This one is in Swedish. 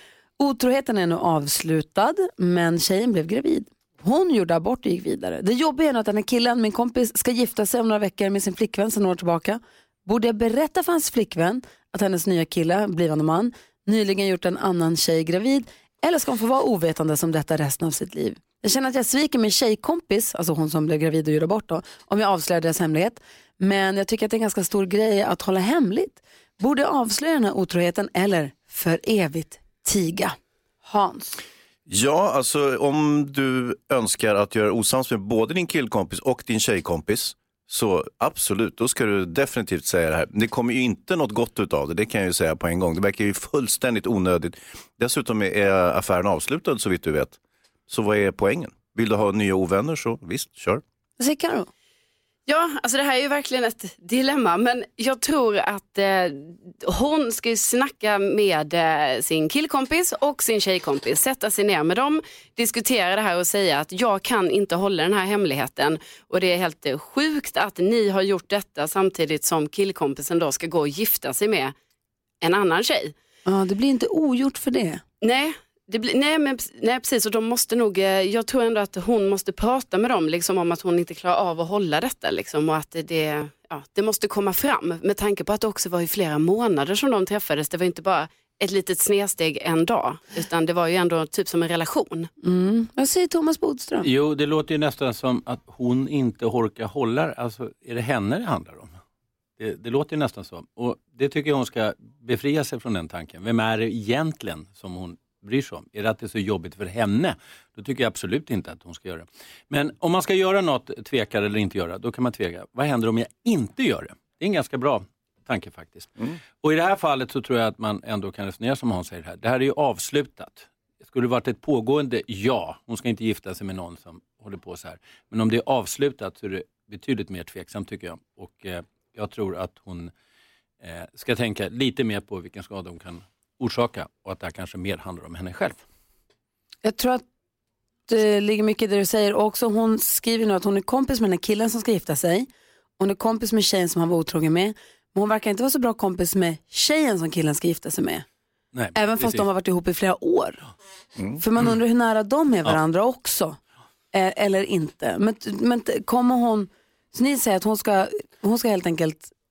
Otroheten är nu avslutad, men tjejen blev gravid. Hon gjorde abort och gick vidare. Det jobbiga är nu att den här killen, min kompis, ska gifta sig om några veckor med sin flickvän sedan några år tillbaka. Borde jag berätta för hans flickvän att hennes nya kille, blivande man, nyligen gjort en annan tjej gravid? Eller ska hon få vara ovetande som detta resten av sitt liv? Jag känner att jag sviker min tjejkompis, alltså hon som blev gravid och gjorde abort då, om jag avslöjar deras hemlighet. Men jag tycker att det är en ganska stor grej att hålla hemligt. Borde jag avslöja den här otroheten eller för evigt tiga? Hans. Ja, alltså om du önskar att göra osams med både din killkompis och din tjejkompis, så absolut, då ska du definitivt säga det här. Det kommer ju inte något gott utav det, det kan jag ju säga på en gång. Det verkar ju fullständigt onödigt. Dessutom är eh, affären avslutad så vitt du vet. Så vad är poängen? Vill du ha nya ovänner så visst, kör. Vad säger Karo? Ja, alltså det här är ju verkligen ett dilemma, men jag tror att eh, hon ska ju snacka med eh, sin killkompis och sin tjejkompis, sätta sig ner med dem, diskutera det här och säga att jag kan inte hålla den här hemligheten och det är helt eh, sjukt att ni har gjort detta samtidigt som killkompisen då ska gå och gifta sig med en annan tjej. Ja, det blir inte ogjort för det. Nej, det blir, nej, men, nej precis och de måste nog, eh, jag tror ändå att hon måste prata med dem liksom, om att hon inte klarar av att hålla detta liksom, och att det- det, ja, det måste komma fram med tanke på att det också var i flera månader som de träffades. Det var inte bara ett litet snedsteg en dag utan det var ju ändå typ som en relation. Mm. Vad säger Thomas Bodström? Jo, det låter ju nästan som att hon inte orkar hålla det. Alltså, är det henne det handlar om? Det, det låter ju nästan så. Och det tycker jag hon ska befria sig från den tanken. Vem är det egentligen som hon bryr sig om? Är det att det är så jobbigt för henne? Då tycker jag absolut inte att hon ska göra det. Men om man ska göra något, tveka eller inte göra, då kan man tveka. Vad händer om jag inte gör det? Det är en ganska bra tanke faktiskt. Mm. Och i det här fallet så tror jag att man ändå kan resonera som Hans säger här. Det här är ju avslutat. Skulle det varit ett pågående, ja. Hon ska inte gifta sig med någon som håller på så här. Men om det är avslutat så är det betydligt mer tveksamt tycker jag. Och eh, jag tror att hon eh, ska tänka lite mer på vilken skada hon kan orsaka och att det här kanske mer handlar om henne själv. Jag tror att det ligger mycket i det du säger. Och också hon skriver nu att hon är kompis med den här killen som ska gifta sig. Hon är kompis med tjejen som han var otrogen med. Men hon verkar inte vara så bra kompis med tjejen som killen ska gifta sig med. Nej, Även fast precis. de har varit ihop i flera år. För man undrar hur nära de är varandra också. Eh, Eller inte. Men, men t- kommer hon... Så ni säger att hon ska, hon ska helt enkelt